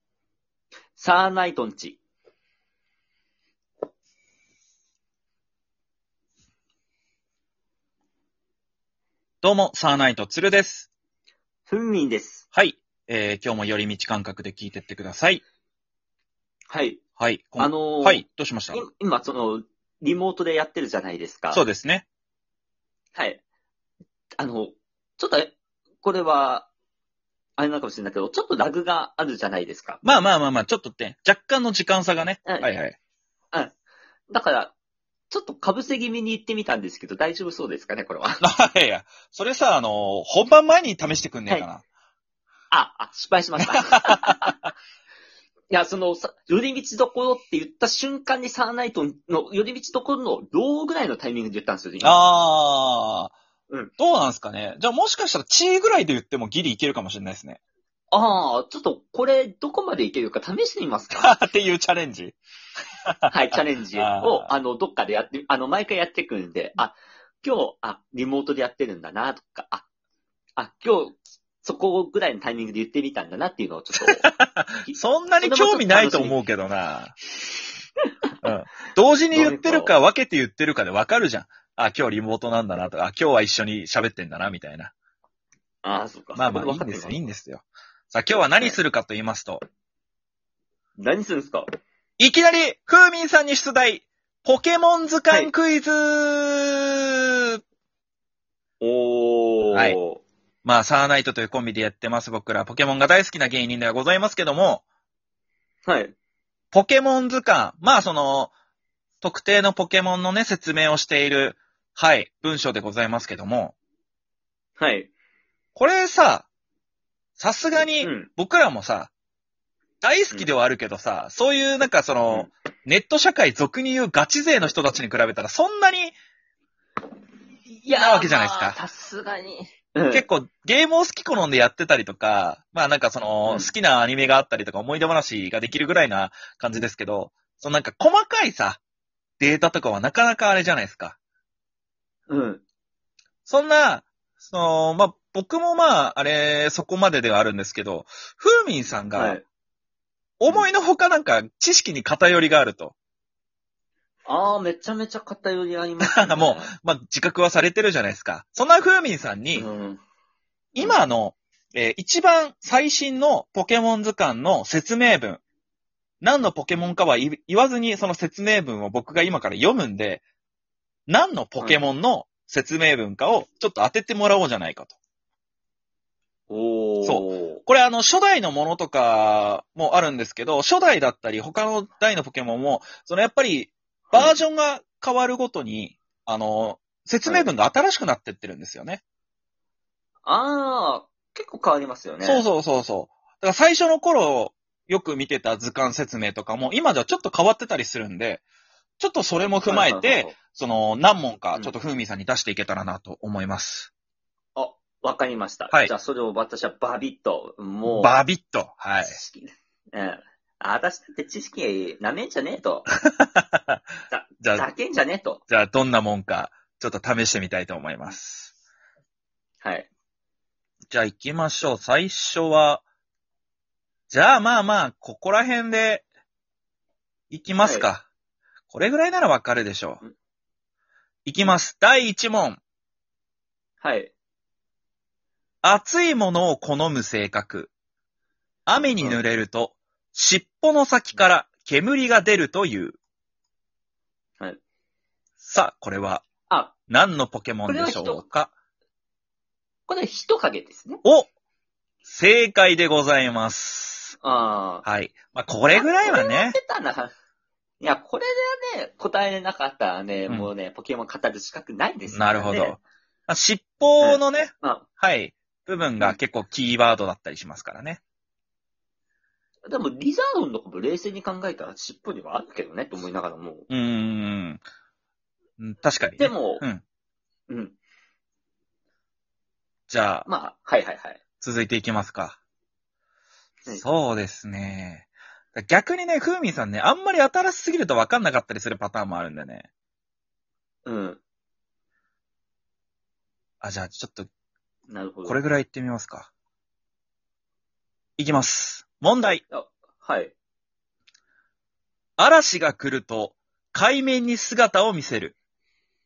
サーナイトンチ。どうも、サーナイトツルです。ふんみんです。はい。えー、今日も寄り道感覚で聞いてってください。はい。はい。こんあのーはい。どうしましたい今、その、リモートでやってるじゃないですか。そうでですね。す。はい。あの、ちょっと、これは、あれなのかもしれないけど、ちょっとラグがあるじゃないですか。まあまあまあまあ、ちょっとね、若干の時間差がね。ははいいはい。だから、ちょっとかぶせ気味に行ってみたんですけど、大丈夫そうですかね、これは。いやいや、それさ、あのー本番前に試してくんねえかな。 あ、あ、失敗しました。 いや、その、さ寄り道どころって言った瞬間にサーナイトンの、寄り道どころの、ローぐらいのタイミングで言ったんですよ、今。あー。うんどうなんすかね。じゃあもしかしたら、チーぐらいで言ってもギリいけるかもしれないですね。 ああ、ちょっとこれどこまでいけるか試してみま すかっていうチャレンジ。はい、チャレンジを、ああの、どっかでやって、あの、毎回やっていくんで、あ、今日、あ、リモートでやってるんだな、とか、あ、あ、今日、そこぐらいのタイミングで言ってみたんだなっていうのをちょ っと、そんなに興味ないと思うけどな。うん。同時に言ってるか、分けて言ってるかで分かるじゃん。あ、今日リモートなんだなとか、あ今日は一緒に喋ってんだな、みたいな。ああ、そっか。まあまあ、いそれい分かんってでるすなよ、いいんですよ。さあ、今日は何するかと言いますと、何するんですかいきなり、ふーみんさんに出題、ポケモン図鑑クイズ、おー。はいまあ、サーナイトというコンビでやってます、僕ら。ポケモンが大好きな芸人ではございますけども、はい。ポケモン図鑑。まあ、その、特定のポケモンのね、説明をしている、はい、文章でございますけども、はい。これさ、さすがうに、ん。僕らもさ、大好きではあるけどさ、そういうなんかその、ネット社会俗に言うガチ勢の人たちに比べたら、そんなにいやーなわけじゃないですかまあさすがに。うん結構ゲームを好き好んでやってたりとか、まあなんかその、うん好きなアニメがあったりとか思い出話ができるぐらいな感じですけど、そのなんか細かいさ、データとかはなかなかあれじゃないですか。うん。そんな、その、まあ、僕もまあ、あれ、そこまでではあるんですけど、ふーみんさんはが、い。思いのほかなんか、知識に偏りがあると。。ああ、めちゃめちゃ偏りあります、ねもまあ、自覚はされてるじゃないですか。そんなふーみんさんに、うん。今の、えー一番最新のポケモン図鑑の説明文。何のポケモンかは言言わずに、その説明文を僕が今から読むんで、何のポケモンの説明文かをちょっと当ててもらおうじゃないかと。おー。そこれあの、初代のものとかもあるんですけど、初代だったり他の代のポケモンも、そのやっぱりバージョンが変わるごとに、あの、説明文が新しくなってってるんですよね。ああ、結構変わりますよね。そうそうそうそう。だから最初の頃、よく見てた図鑑説明とかも、今じゃちょっと変わってたりするんで、ちょっとそれも踏まえはいはいはいて、はい。その何問かう、んちょっとふーみんさんに出していけたらなと思います。わかりました。はいじゃあ、それを私はバビッと、もう。バビッと。はい知。識。うん。あ私だって知識なめんじゃねえと。じゃあ、だけんじゃねえと。じゃあどんなもんか、ちょっと試してみたいと思います。はい。じゃあ行きましょう。最初は、じゃあまあまあ、ここら辺で、行きますか。これぐらいならわかるでしょううん。行きます。第1問。はい。熱いものを好む性格。雨に濡れると、尻尾の先から煙が出るという。はい。さあ、これはあ、何のポケモンでしょうかこれ人影ですね。お正解でございます。ああ。はい。まあ、これぐらいはね、出たな。いや、これでね、答えれなかったらね、うんもうね、ポケモン語る資格ないですかならるね。ほど。ま。あ尻尾のね、まはい、部分が結構キーワードだったりしますからね。あ、でも、リザードンのこと冷静に考えたら尻尾にはあるけどね、と思いながらも。うーん。うん確かにね、でも、うん。うん。じゃあ、まあ、はいはいはい。続いていきますか。はいそうですね。逆にね、ふーみんさんね、あんまり新しすぎると分かんなかったりするパターンもあるんでね。うん。あ、じゃあちょっと、なるほど。これぐらい行ってみますか。いきます。問題。はい。嵐が来ると、海面に姿を見せる。